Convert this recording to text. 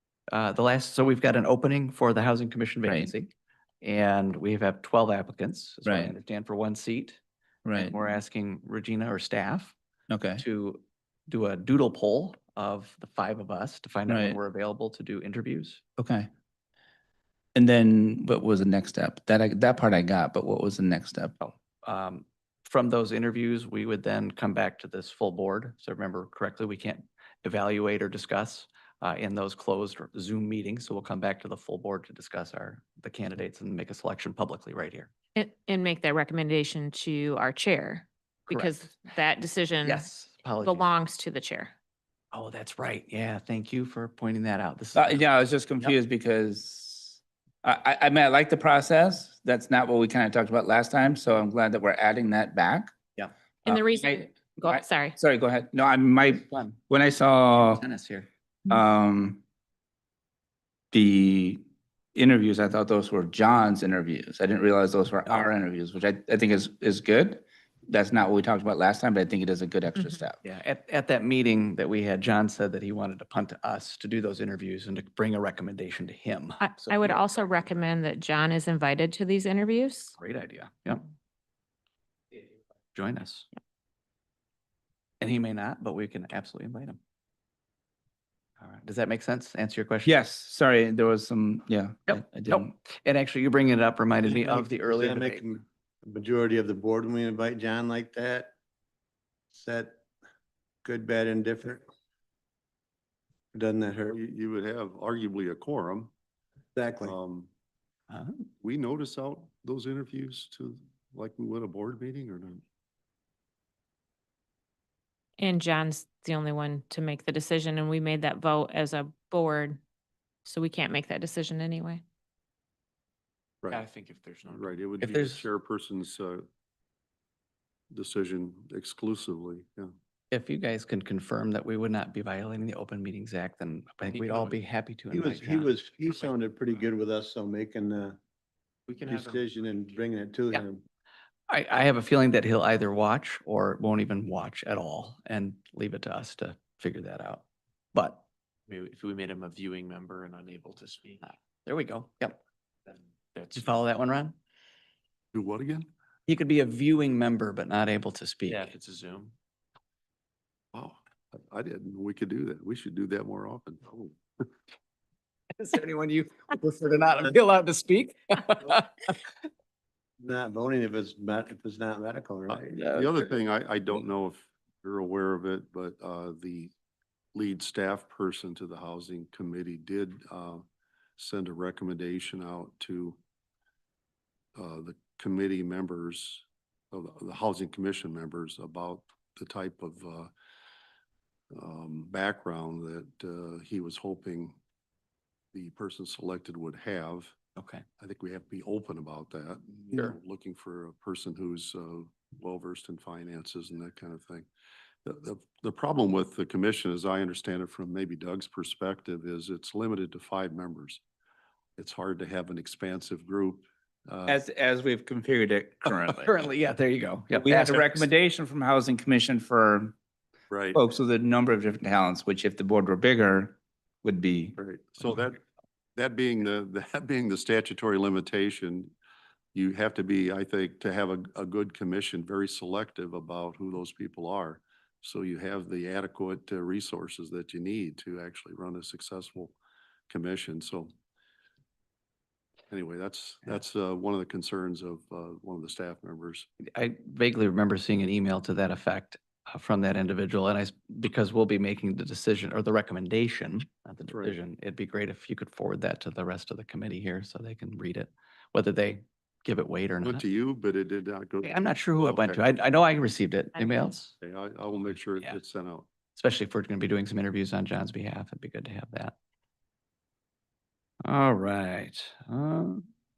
Uh, the last, so we've got an opening for the Housing Commission Right. vacancy. And we have twelve applicants, as I Right. understand, for one seat. and Right, We're asking Regina or staff okay, to do a doodle poll of the five of us to find out when Right. we're available to do interviews. okay. And then what was the next step? That, I that part I got, but what was the next step? Um, From those interviews, we would then come back to this full board. So remember correctly, we can't evaluate or discuss uh, in those closed Zoom meetings. So we'll come back to the full board to discuss our, the candidates and make a selection publicly right here. And, and make that recommendation to our chair, because Correct. that decision Yes, apologies. belongs to the chair. Oh, that's right. Yeah, thank you for pointing that out. This is. Uh, a- yeah, I was just confused because I, I, I mean, I like the process. That's not what we kind of talked about last time, so I'm glad that we're adding that back. Yeah. And the Uh, reason- I- Go- I- Sorry. Sorry, go ahead. No, I, my, Fun. when I saw Tennis here. um the interviews, I thought those were John's interviews. I didn't realize those were our Oh. interviews, which I, I think is, is good. That's not what we talked about last time, but I think it is a good extra Mhm. step. Yeah, at, at that meeting that we had, John said that he wanted to punt to us to do those interviews and to bring a recommendation to him. I, So I would yeah, also recommend that John is invited to these interviews. Great idea. Yep. Join us. And he may not, but we can absolutely invite him. All right. Does that make sense? Answer your question? Yes, sorry, there was some, yeah. I- Yep, I nope. didn't- And actually, you bringing it up reminded Does me that of make- the does earlier that make debate. m- the Majority of the board, when we invite John like that, is that good, bad, and different? Doesn't that hurt? You, you would have arguably a quorum. Exactly. Um, Uh, we notice out those interviews to, like we would a board meeting or not? And John's the only one to make the decision, and we made that vote as a board, so we can't make that decision anyway. Right, think if there's right. It would If be the there's- chairperson's, uh, decision exclusively, yeah. If you guys can confirm that we would not be violating the Open Meetings Act, then I think He we'd can all be always- happy to He invite was, he John. was, he sounded pretty good with us, so making the We can have. him. decision and bringing it to Yeah. him. I, I have a feeling that he'll either watch or won't even watch at all and leave it to us to figure that out. But Maybe if we made him a viewing member and unable to speak, there we go. Yep. then Did that's. you follow that one, Ron? Do what again? He could be a viewing member, but not able to speak. Yeah, if it's a Zoom. Wow, Oh, I- I didn't, know we could do that. We should do that more often. Is there anyone you prefer to not be allowed to speak? Not voting if it's not, if it's not medical, Uh, right? The other thing, I, I don't know if you're aware of it, but uh, the lead staff person to the housing committee did uh, send a recommendation out to uh, the committee members, of the- the housing commission members about the type of uh, um, background that uh, he was hoping the person selected would have. Okay. I think we have to be open about that. you Sure. know, Looking for a person who's uh, well-versed in finances and that kind of thing. The, the, the problem with the commission, as I understand it from maybe Doug's perspective, is it's limited to five members. It's hard to have an expansive group. uh, As, as we've configured it currently. Currently, yeah, there you go. Yep, We had a asterisk. recommendation from Housing Commission for Right, folks with a number of different talents, which if the board were bigger, would be. right. So that, that being the, that being the statutory limitation, you have to be, I think, to have a, a good commission, very selective about who those people are. So you have the adequate uh, resources that you need to actually run a successful commission, so. Anyway, that's, Yeah. that's, uh, one of the concerns of, uh, one of the staff members. I vaguely remember seeing an email to that effect uh, from that individual, and I, s- because we'll be making the decision or the recommendation, not the Right. decision, it'd be great if you could forward that to the rest of the committee here so they can read it, whether they give it weight or Went not. to you, but it did not go. Okay, I'm not sure who it went to. Okay. I, I know I received it. I Anybody didn't. else? Okay, I, I will make sure it Yeah. gets sent out. especially if we're going to be doing some interviews on John's behalf, it'd be good to have that. All right. um,